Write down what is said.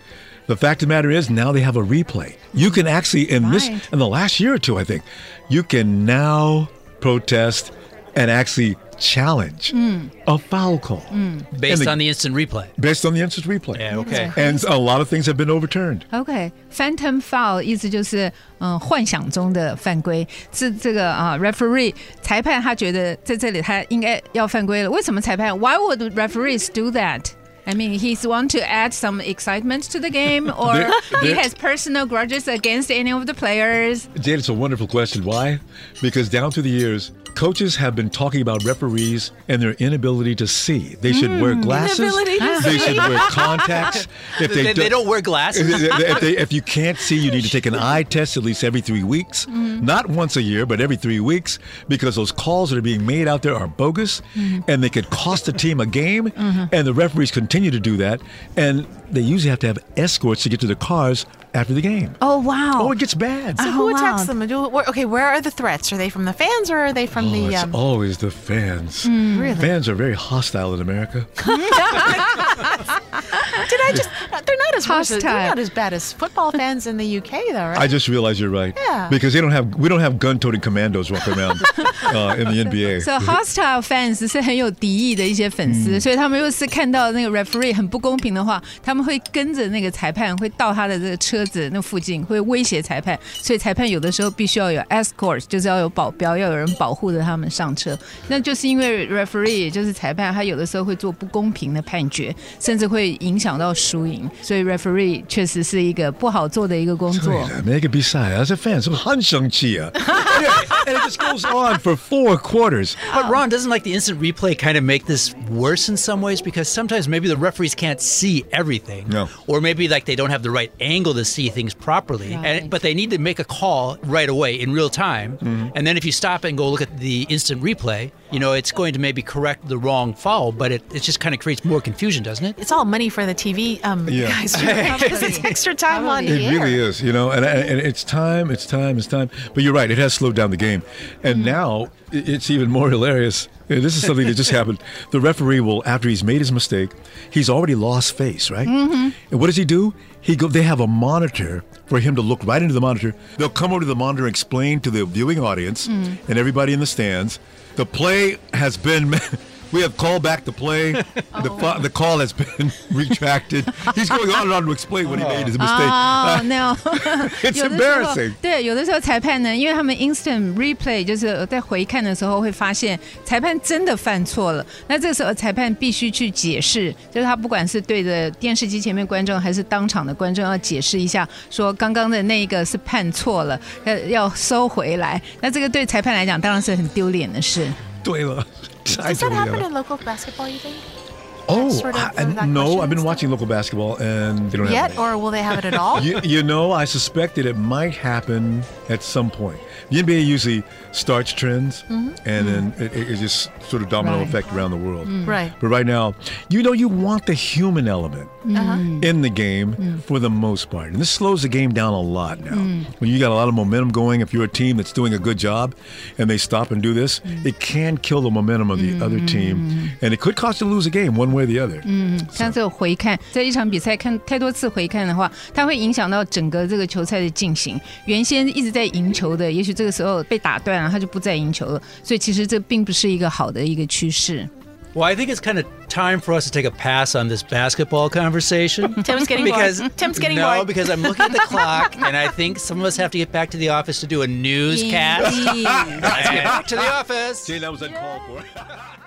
The fact of the matter is, now they have a replay. You can actually, in this, Right. in the last year or two, I think, you can now protest and actually challenge Hmm. a foul call Based And the- on the instant replay. based on the instant replay. Yeah, okay. And a lot of things have been overturned. OK，phantom、foul 意思就是嗯、呃幻想中的犯规。是这个啊、referee 裁判他觉得在这里他应该要犯规了。为什么裁判？Why would referees do that? I mean, he's want to add some excitement to the game, or There- he there- has personal grudges against any of the players. Jade, it's a wonderful question. Why? Because down through the years, coaches have been talking about referees and their inability to see. They should wear glasses. Hmm, Inability to They should wear contacts. If They, they don't wear glasses. if, they, if you can't see, you need to take an eye test at least every three weeks. Hmm. Not once a year, but every three weeks, because those calls that are being made out there are bogus Hmm. and they could cost the team a game. Uh-huh. And the referees continue to do that. And they usually have to have escorts to get to their cars after the game. Oh wow! Oh, it gets bad. who attacks wow. them? Do, where, okay, where are the threats? Are they from the fans or are they from Oh, the? it's Um, Mm. always the fans. Fans are very hostile in America. did I just? They're not as worse as, Hostile. they're not as bad as football fans in the UK, though, right? I just realized you're right. Yeah. Because they don't have we don't have gun-toting commandos walking around uh, in the NBA. So hostile fans 是很有敌意的一些粉丝，所以他们又是看到那个 referee 很不公平的话，他们会跟着那个裁判，会到他的这个车子那附近，会威胁裁判。所以裁判有的时候必须要有 escort，就是要有保镖，要有人保护着他们上车。那就是因为 referee 也就是裁判，他有的时候会做不公平的判决，甚至会影响到输赢。所以 referee 确实是一个不好做的一个工作。 Wait, make it be side. As a fan, some Hansung Chia. yeah, and it just goes on for four quarters. But Ron, doesn't like the instant replay kind of make this worse in some ways because sometimes maybe the referees can't see everything, No. or maybe like they don't have the right angle to see things properly. Right. And, but they need to make a call right away in real time, and then if you stop and go look at the instant replay, you know it's going to maybe correct the wrong foul, but it, it just kind of creates more confusion, doesn't it? it's all money for the TV um, Yeah. guys because it's extra time on Probably. the It air. really is, you know, and, and it's time, it's time, it's time. But you're right, it has slowed down the game. And now i- it's even more hilarious. And This is something that just happened. The referee will, after he's made his mistake, he's already lost face, right? And what does he do? He go. They have a monitor for him to look right into the monitor. They'll come over to the monitor and explain to the viewing audience and everybody in the stands. The play has been. We have called back the play. The, fi- the call has been retracted. He's going on and on to explain what he made his mistake. Ah. 哦、no，It's 有的时候 embarrassing. 对，有的时候裁判呢，因为他们 instant replay 就是在回看的时候会发现裁判真的犯错了，那这个时候裁判必须去解释，就是他不管是对着电视机前面观众还是当场的观众要解释一下，说刚刚的那一个是判错了，要要收回来。那这个对裁判来讲当然是很丢脸的事。Ah, 对了， Does that happen I in local basketball? You think? oh, sort of uh, I- those I- no, I've questions? been watching local basketball and they don't have Yet, any. or will they have it at all? you, you know, I suspect that it might happen at some point. The NBA usually starts trends, Mm-hmm. and then it, it- it's just sort of domino Right. effect around the world. Right. But right now, you know, you want the human element Mm. Uh-huh. in the game for the most part. And this slows the game down a lot now. When you got a lot of momentum going, if you're a team that's doing a good job and they stop and do this, it can kill the momentum of the other team. And it could cost you to lose a game one way or the other. 像这种回看，在一场比赛看太多次回看的话，它会影响到整个这个球赛的进行。原先一直在赢球的，也许这个时候被打断了，他就不再赢球了。所以其实这并不是一个好的一个趋势。 Well, I think it's kind of time for us to take a pass on this basketball conversation. Tim's getting because bored. Tim's getting no, bored. because I'm looking at the clock, and I think some of us have to get back to the office to do a newscast. Let's get back to the office. that was uncalled